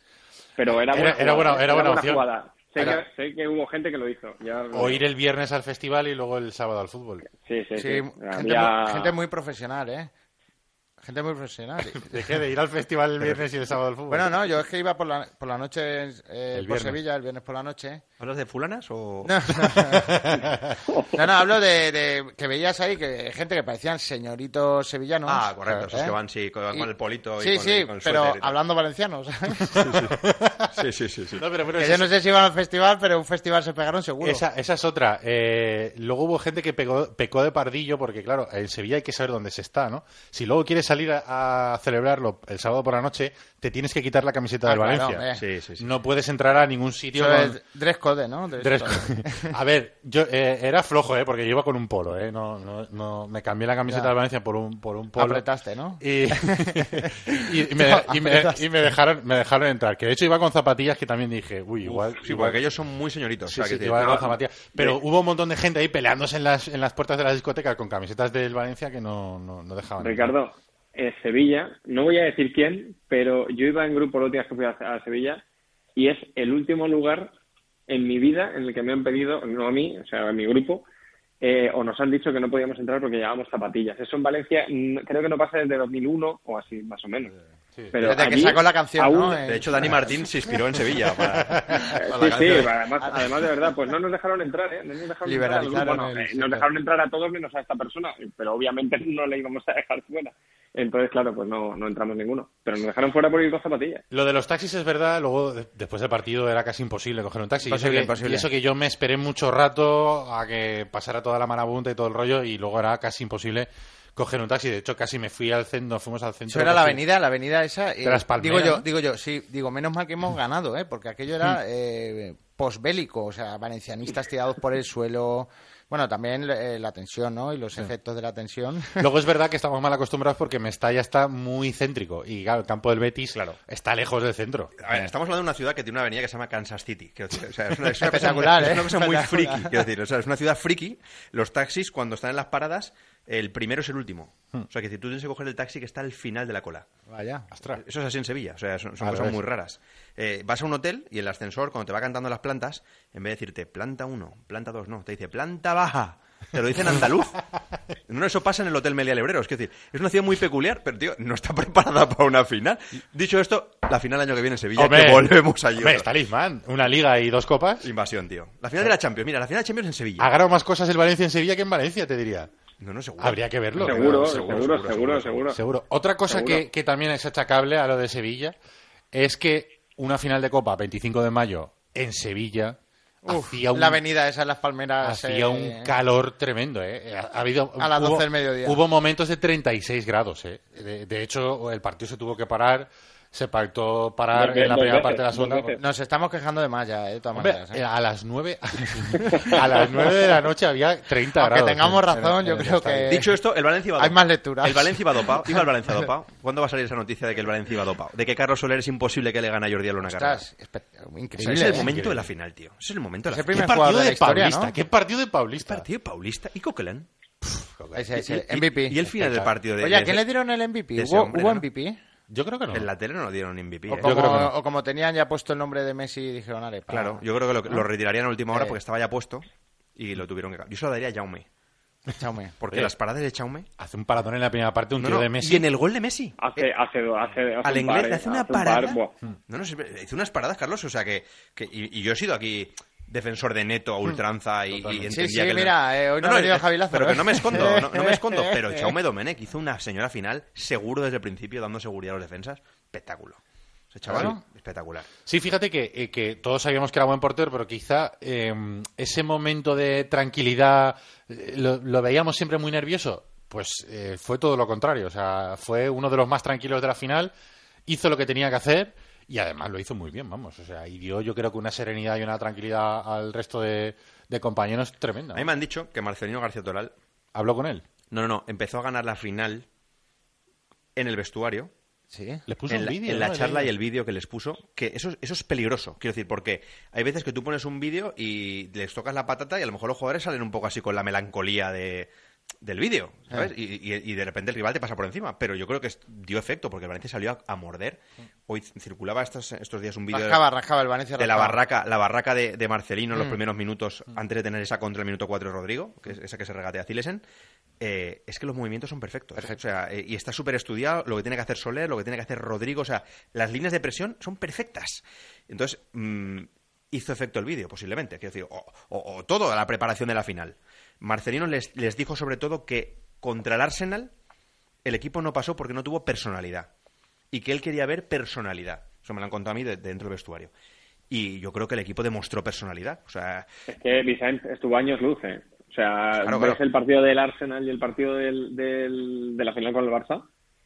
Pero era buena Era- era buena- jugada, era buena opción. jugada. Sé, Era- que, sé que hubo gente que lo hizo. ya lo- O ir el viernes al festival y luego el sábado al fútbol. Sí, sí, sí. Sí, gente, Había- muy, gente muy profesional, ¿eh? Gente muy profesional. Dejé de ir al festival el viernes y el sábado al fútbol. bueno, no, yo es que iba por la, por la noche eh, por viernes. Sevilla, el viernes por la noche. ¿Hablas de fulanas o...? No, no, no, hablo de, de que veías ahí que gente que parecían señoritos sevillanos. Ah, correcto, esos ¿eh? que van, sí, con, con el polito y sí, con, sí, y con el pero suéter y tal. hablando valencianos. Sí, sí, sí, sí. No, pero bueno, Que esa, yo no sé si iban al festival, pero un festival se pegaron seguro. esa- esa es otra. Eh, luego hubo gente que pegó- pecó de pardillo porque, claro, en Sevilla hay que saber dónde se está, ¿no? Si luego quieres salir a, a celebrarlo el sábado por la noche, te tienes que quitar la camiseta Ah, del claro, Valencia. hombre. Sí, sí, sí. No puedes entrar a ningún sitio Eso con- es dress code, ¿no? Dress Tres- code. A ver, yo eh, era flojo, ¿eh? Porque yo iba con un polo, ¿eh? No, no, no, me cambié la camiseta Ya. de Valencia por un, por un polo. Apretaste, ¿no? Y, y, me, y me- y me dejaron, me dejaron entrar. Que de hecho iba con zapatillas que también dije, uy, igual... Sí, igual- porque ellos son muy señoritos. sí, o sea, sí, que te- igual con zapatillas. Pero hubo un montón de gente ahí peleándose en las, en las puertas de la discoteca con camisetas del Valencia que no, no, no dejaban. Ricardo, eh, Sevilla, no voy a decir quién, pero yo iba en grupo los días que fui a, a Sevilla y es el último lugar en mi vida en el que me han pedido, no a mí, o sea, a mi grupo, eh, o nos han dicho que no podíamos entrar porque llevábamos zapatillas. Eso en Valencia mm, creo que no pasa desde 2001 o así, más o menos. Sí. Pero Desde que allí, sacó la canción, aún- ¿no? Eh, De hecho, Dani Martín se inspiró en Sevilla. Para, para la Sí, sí, canción. además, además de verdad, pues no nos dejaron entrar, ¿eh? No nos dejaron entrar al grupo, Liberalizaron no, el eh, sector. nos dejaron entrar a todos menos a esta persona, pero obviamente no le íbamos a dejar fuera. Entonces, claro, pues no, no entramos ninguno. Pero nos dejaron fuera por ir con zapatillas. Lo de los taxis es verdad, luego de- después del partido era casi imposible coger un taxi. Y eso Imposible, que- imposible. Y eso que yo me esperé mucho rato a que pasara toda la marabunta y todo el rollo y luego era casi imposible coger un taxi. De hecho, casi me fui al centro, nos fuimos al centro. Eso era la casi- avenida, la avenida esa. eh, De las Palmeras, digo yo, ¿no? Hmm. digo yo, sí, digo, menos mal que hemos ganado, ¿eh? Porque aquello era eh, posbélico, o sea, valencianistas tirados por el suelo. Bueno, también eh, la tensión, ¿no? Y los efectos de la tensión. Luego es verdad que estamos mal acostumbrados porque Mestalla está muy céntrico y claro, el campo del Betis Claro. está lejos del centro. Eh, A ver, estamos hablando de una ciudad que tiene una avenida que se llama Kansas City. quiero decir, o sea, es una, es una cosa- Espectacular, es ¿eh? una cosa muy Espectacular. friki, quiero decir. O sea, es una ciudad friki. Los taxis, cuando están en las paradas, el primero es el último. O sea, que si tú tienes que coger el taxi que está al final de la cola. Vaya. Ostras. Eso es así en Sevilla, o sea, son, son Al cosas revés. muy raras. Eh, vas a un hotel y el ascensor, cuando te va cantando las plantas, en vez de decirte planta 1, planta 2, no, te dice planta baja. Te lo dice en andaluz. No, eso pasa en el Hotel Meliá Lebrero. Es que, es decir, es una ciudad muy peculiar, pero, tío, no está preparada para una final. Dicho esto, la final el año que viene en Sevilla, Hombre, que volvemos allí. hombre, otro- talismán, una liga y dos copas. Invasión, tío. La final de la Champions. Mira, la final de la Champions en Sevilla. Ha ganado más cosas el Valencia en Sevilla que en Valencia, te diría. No, no, seguro. Habría que verlo. Seguro, seguro, seguro, seguro. Seguro. Otra cosa Seguro. que, que también es achacable a lo de Sevilla es que una final de Copa, 25 de mayo, en Sevilla, hacía un, La avenida esa en las Palmeras. hacía eh, un calor tremendo. ¿eh? Ha- ha habido, A las hubo- 12 del mediodía. Hubo momentos de 36 grados. ¿eh? De, de hecho, el partido se tuvo que parar, se pactó parar Dos ve- en la dos primera veces, parte de la dos segunda. veces. Nos estamos quejando de más ya, eh, de todas Hombre, maneras. eh. a las 9 a las 9 de la noche había 30 Aunque grados. tengamos ¿eh? razón, yo Ya creo está. que- Dicho esto, el Valencia va Hay más lecturas. El Valencia iba dopado. Iba el Valencia dopado. ¿Cuándo va a salir esa noticia de que el Valencia iba dopado? De que Carlos Soler es imposible que le gane a Jordi Alba una carrera. Ostras, espe- O sea, increíble. es el eh. momento de la final, tío. Es el momento de Es la el final. Qué primer partido jugador de de, la historia, Paulista, ¿no? qué partido de Paulista. Partido paulista y Coquelin. Ese, ese, Y- y- MVP. Y, el final del partido de Oye, ¿a de- quién le dieron el MVP? de ese ¿Hubo, hombre, hubo ¿no? MVP? Yo creo que no. En la tele no dieron MVP. O ¿eh? como, creo que no. o como tenían ya puesto el nombre de Messi, dijeron, "Are, para". Claro, yo creo que lo, lo retirarían a última hora Eh. porque estaba ya puesto y lo tuvieron que. Yo se lo daría a Jaume. Chaume. Porque Oye. las paradas de Jaume. Hace un paradón en la primera parte, un No, tiro no, de Messi. Y en el gol de Messi. Hace, hace, do- hace, hace Eh, al un par, inglés le ¿eh? hace una Hace un par, parada. buah. Hmm. No, no, sí, pero hizo unas paradas, Carlos. O sea que. que- y, y yo he sido aquí defensor de Neto a Hmm. ultranza y, y entendía Sí, sí, que. el- mira, eh, hoy no ha venido eh, Javi Lázaro, Pero que ¿eh? no me escondo, no, no me escondo. Pero Jaume Domenech hizo una señora final seguro desde el principio, dando seguridad a los defensas. Espectáculo. Ese ¿Ah, chaval, Claro. espectacular. Sí, fíjate que, eh, que todos sabíamos que era buen portero, pero quizá eh, ese momento de tranquilidad eh, lo, lo veíamos siempre muy nervioso. Pues eh, fue todo lo contrario. O sea, fue uno de los más tranquilos de la final, hizo lo que tenía que hacer y además lo hizo muy bien, vamos. O sea, y dio yo creo que una serenidad y una tranquilidad al resto de, de compañeros tremenda. A mí me han dicho que Marcelino García Toral Habló con él, No, no, no. Empezó a ganar la final en el vestuario. Sí. les puso en un la, vídeo. en la ¿no? charla y el vídeo que les puso. Que eso, eso es peligroso, quiero decir, porque hay veces que tú pones un vídeo y les tocas la patata y a lo mejor los jugadores salen un poco así con la melancolía de, del vídeo, Ah. ¿sabes? Y, y- y de repente el rival te pasa por encima. Pero yo creo que es- dio efecto porque el Valencia salió a, a morder. Hoy circulaba estos, estos días un vídeo... de- Rascaba, rascaba el Valencia. de la rascaba. barraca, la barraca de, de Marcelino en los primeros minutos, antes de tener esa contra el minuto 4 de Rodrigo, que es esa que se regatea a Cilesen, eh, es que los movimientos son perfectos. O sea, eh, y está súper estudiado lo que tiene que hacer Soler, lo que tiene que hacer Rodrigo. O sea, las líneas de presión son perfectas. Entonces, mm, hizo efecto el vídeo, posiblemente. Quiero decir, o, o- o toda la preparación de la final. Marcelino les, les dijo sobre todo que contra el Arsenal el equipo no pasó porque no tuvo personalidad. Y que él quería ver personalidad. Eso me lo han contado a mí de- dentro del vestuario. Y yo creo que el equipo demostró personalidad. O sea, Es que Vicent estuvo años luz, ¿eh? O sea, Claro, ves claro. el partido del Arsenal y el partido del, del- de la final con el Barça.